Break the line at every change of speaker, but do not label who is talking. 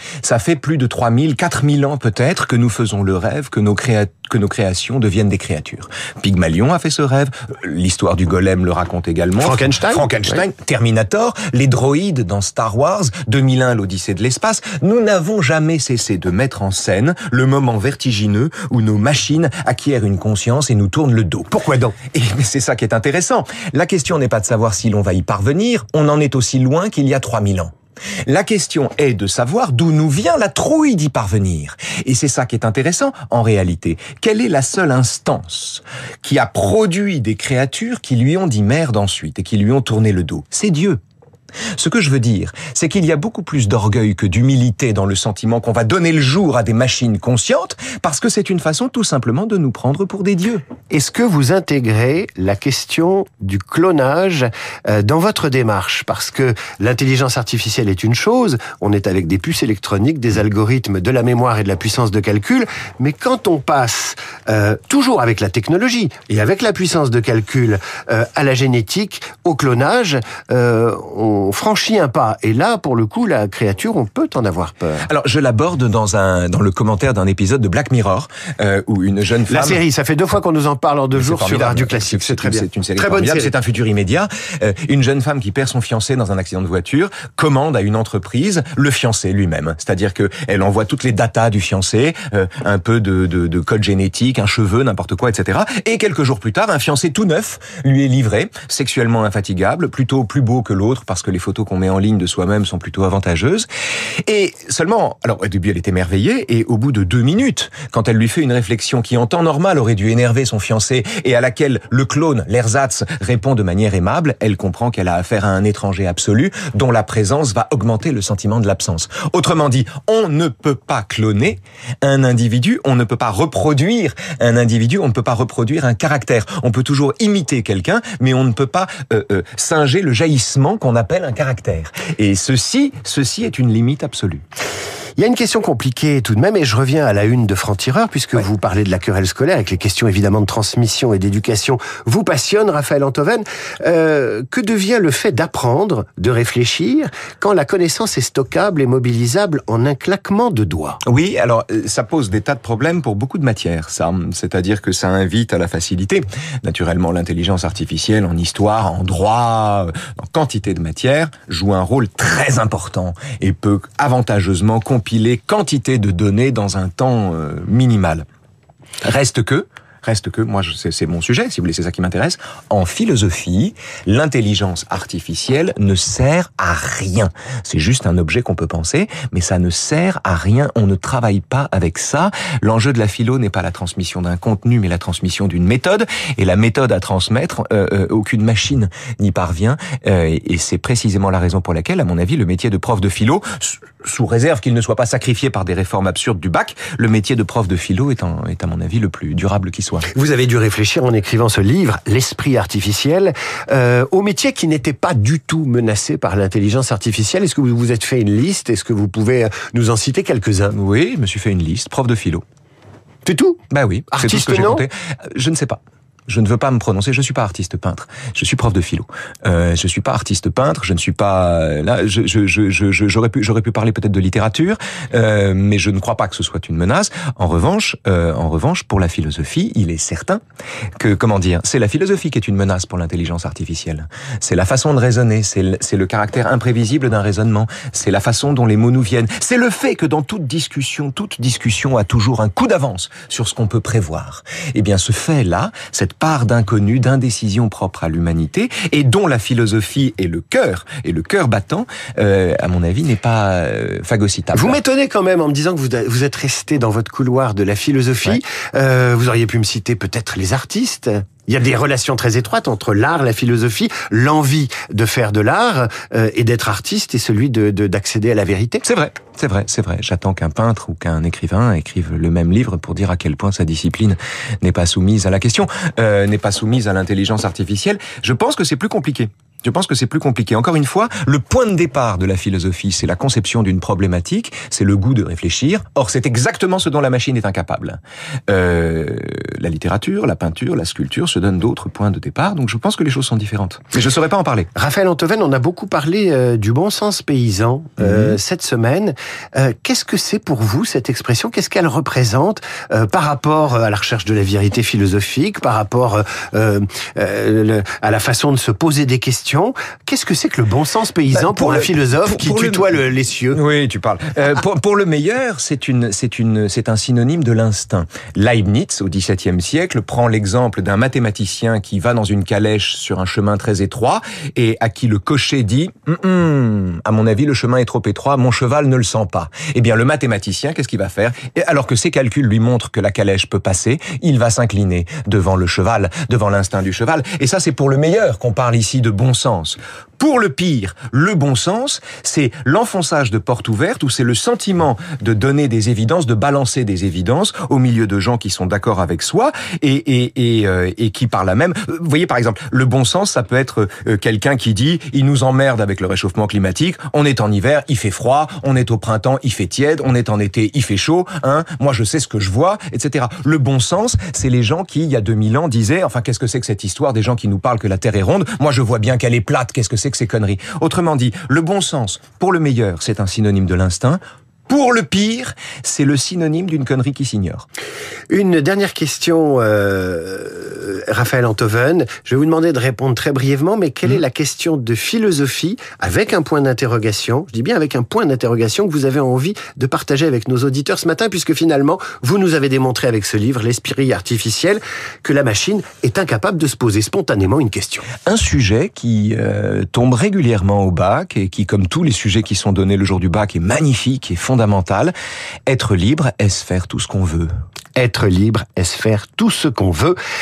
Ça fait plus de 3000, 4000 ans peut-être que nous faisons le rêve que nos, que nos créations deviennent des créatures. Pygmalion a fait ce rêve, l'histoire du golem le raconte également.
Frankenstein
Frankenstein, Terminator, les droïdes dans Star Wars, 2001 l'Odyssée de l'espace. Nous n'avons jamais cessé de mettre en scène le moment vertigineux où nos machines acquièrent une conscience et nous tournent le dos.
Pourquoi donc?
Et c'est ça qui est intéressant. La question n'est pas de savoir si l'on va y parvenir, on en est aussi loin qu'il y a 3000 ans. La question est de savoir d'où nous vient la trouille d'y parvenir. Et c'est ça qui est intéressant en réalité. Quelle est la seule instance qui a produit des créatures qui lui ont dit merde ensuite et qui lui ont tourné le dos? C'est Dieu. Ce que je veux dire, c'est qu'il y a beaucoup plus d'orgueil que d'humilité dans le sentiment qu'on va donner le jour à des machines conscientes, parce que c'est une façon tout simplement de nous prendre pour des dieux.
Est-ce que vous intégrez la question du clonage euh, dans votre démarche? Parce que l'intelligence artificielle est une chose, on est avec des puces électroniques, des algorithmes, de la mémoire et de la puissance de calcul, mais quand on passe euh, toujours avec la technologie et avec la puissance de calcul euh, à la génétique, au clonage, on on franchit un pas. Et là, pour le coup, la créature, on peut en avoir peur.
Alors, je l'aborde dans un dans le commentaire d'un épisode de Black Mirror euh, où une jeune femme.
La série, ça fait deux fois qu'on nous en parle en deux jours sur Radio Classique.
C'est très bien. C'est une série très bonne C'est un futur immédiat. Euh, une jeune femme qui perd son fiancé dans un accident de voiture commande à une entreprise le fiancé lui-même. C'est-à-dire que elle envoie toutes les datas du fiancé, euh, un peu de, de, de code génétique, un cheveu, n'importe quoi, etc. Et quelques jours plus tard, un fiancé tout neuf lui est livré, sexuellement infatigable, plutôt plus beau que l'autre parce que les photos qu'on met en ligne de soi-même sont plutôt avantageuses. Et seulement, alors au début elle est émerveillée, et au bout de deux minutes, quand elle lui fait une réflexion qui en temps normal aurait dû énerver son fiancé, et à laquelle le clone, l'ersatz, répond de manière aimable, elle comprend qu'elle a affaire à un étranger absolu, dont la présence va augmenter le sentiment de l'absence. Autrement dit, on ne peut pas cloner un individu, on ne peut pas reproduire un individu, on ne peut pas reproduire un caractère. On peut toujours imiter quelqu'un, mais on ne peut pas euh, euh, singer le jaillissement qu'on appelle un caractère. Et ceci, ceci est une limite absolue.
Il y a une question compliquée tout de même, et je reviens à la une de Franc-Tireur, puisque vous parlez de la querelle scolaire, avec les questions évidemment de transmission et d'éducation vous passionnent, Raphaël Antoven. Euh, que devient le fait d'apprendre, de réfléchir, quand la connaissance est stockable et mobilisable en un claquement de doigts?
Oui, alors euh, ça pose des tas de problèmes pour beaucoup de matières, ça. C'est-à-dire que ça invite à la facilité. Naturellement, l'intelligence artificielle en histoire, en droit, en quantité de matières, joue un rôle très important et peut avantageusement compiler les quantité de données dans un temps euh, minimal. Reste que, Reste que, moi, c'est mon sujet, si vous voulez, c'est ça qui m'intéresse. En philosophie, l'intelligence artificielle ne sert à rien. C'est juste un objet qu'on peut penser, mais ça ne sert à rien. On ne travaille pas avec ça. L'enjeu de la philo n'est pas la transmission d'un contenu, mais la transmission d'une méthode. Et la méthode à transmettre, euh, euh, aucune machine n'y parvient. Et c'est précisément la raison pour laquelle, à mon avis, le métier de prof de philo, sous réserve qu'il ne soit pas sacrifié par des réformes absurdes du bac, le métier de prof de philo est, à mon avis, le plus durable qui soit.
Vous avez dû réfléchir en écrivant ce livre, L'esprit artificiel, euh, au métier qui n'était pas du tout menacé par l'intelligence artificielle. Est-ce que vous vous êtes fait une liste? Est-ce que vous pouvez euh, nous en citer quelques-uns?
Oui, je me suis fait une liste, prof de philo.
C'est tout?
Bah oui,
Artiste, non?
Je ne sais pas. Je ne veux pas me prononcer. Je suis pas artiste peintre. Je suis prof de philo. Euh, je suis pas artiste peintre. Je ne suis pas là. Je, je, je, j'aurais pu, pu parler peut-être de littérature, euh, mais je ne crois pas que ce soit une menace. En revanche, euh, en revanche, pour la philosophie, il est certain que, comment dire, c'est la philosophie qui est une menace pour l'intelligence artificielle. C'est la façon de raisonner. C'est le, le caractère imprévisible d'un raisonnement. C'est la façon dont les mots nous viennent. C'est le fait que dans toute discussion, toute discussion a toujours un coup d'avance sur ce qu'on peut prévoir. Eh bien, ce fait-là, cette part d'inconnu, d'indécision propre à l'humanité, et dont la philosophie est le cœur, et le cœur battant, euh, à mon avis, n'est pas euh, phagocytable.
Vous m'étonnez quand même en me disant que vous, vous êtes resté dans votre couloir de la philosophie. Ouais. Euh, vous auriez pu me citer peut-être les artistes il y a des relations très étroites entre l'art, la philosophie, l'envie de faire de l'art euh, et d'être artiste et celui de d'accéder à la vérité.
C'est vrai, c'est vrai, c'est vrai. J'attends qu'un peintre ou qu'un écrivain écrive le même livre pour dire à quel point sa discipline n'est pas soumise à la question, euh, n'est pas soumise à l'intelligence artificielle. Je pense que c'est plus compliqué. Je pense que c'est plus compliqué. Encore une fois, le point de départ de la philosophie, c'est la conception d'une problématique, c'est le goût de réfléchir. Or, c'est exactement ce dont la machine est incapable. Euh, la littérature, la peinture, la sculpture se donnent d'autres points de départ, donc je pense que les choses sont différentes. Mais je ne saurais pas en parler.
Raphaël Antoven, on a beaucoup parlé euh, du bon sens paysan euh, mmh. cette semaine. Qu'est-ce que c'est pour vous cette expression? Qu'est-ce qu'elle représente par rapport à la recherche de la vérité philosophique, par rapport à la façon de se poser des questions Qu'est-ce que c'est que le bon sens paysan bah, pour, pour, un le, philosophe pour, qui pour tutoie le, les cieux?
Oui, tu parles. Euh, pour, pour, le meilleur, c'est une, c'est une, c'est un synonyme de l'instinct. Leibniz, au XVIIe siècle, prend l'exemple d'un mathématicien qui va dans une calèche sur un chemin très étroit et à qui le cocher dit mm -mm, "À mon avis, le chemin est trop étroit, mon cheval ne le sent pas." Eh bien, le mathématicien, qu'est-ce qu'il va faire? Et Alors que ses calculs lui montrent que la calèche peut passer, il va s'incliner devant le cheval, devant l'instinct du cheval. Et ça, c'est pour le meilleur qu'on parle ici de bon sens. Pour le pire, le bon sens, c'est l'enfonçage de portes ouvertes ou c'est le sentiment de donner des évidences, de balancer des évidences au milieu de gens qui sont d'accord avec soi et, et, et, euh, et qui par là même, vous voyez par exemple, le bon sens, ça peut être euh, quelqu'un qui dit il nous emmerde avec le réchauffement climatique, on est en hiver, il fait froid, on est au printemps, il fait tiède, on est en été, il fait chaud, hein, moi je sais ce que je vois, etc. Le bon sens, c'est les gens qui, il y a 2000 ans, disaient, enfin qu'est-ce que c'est que cette histoire des gens qui nous parlent que la Terre est ronde, moi je vois bien qu'elle est plate, qu'est-ce que c'est ces conneries Autrement dit, le bon sens, pour le meilleur, c'est un synonyme de l'instinct. Pour le pire, c'est le synonyme d'une connerie qui s'ignore.
Une dernière question, euh, Raphaël Antoven. Je vais vous demander de répondre très brièvement, mais quelle mmh. est la question de philosophie avec un point d'interrogation, je dis bien avec un point d'interrogation que vous avez envie de partager avec nos auditeurs ce matin, puisque finalement, vous nous avez démontré avec ce livre, L'esprit artificiel, que la machine est incapable de se poser spontanément une question.
Un sujet qui euh, tombe régulièrement au bac et qui, comme tous les sujets qui sont donnés le jour du bac, est magnifique et fondamental Être libre, est-ce faire tout ce qu'on veut?
Être libre, est-ce faire tout ce qu'on veut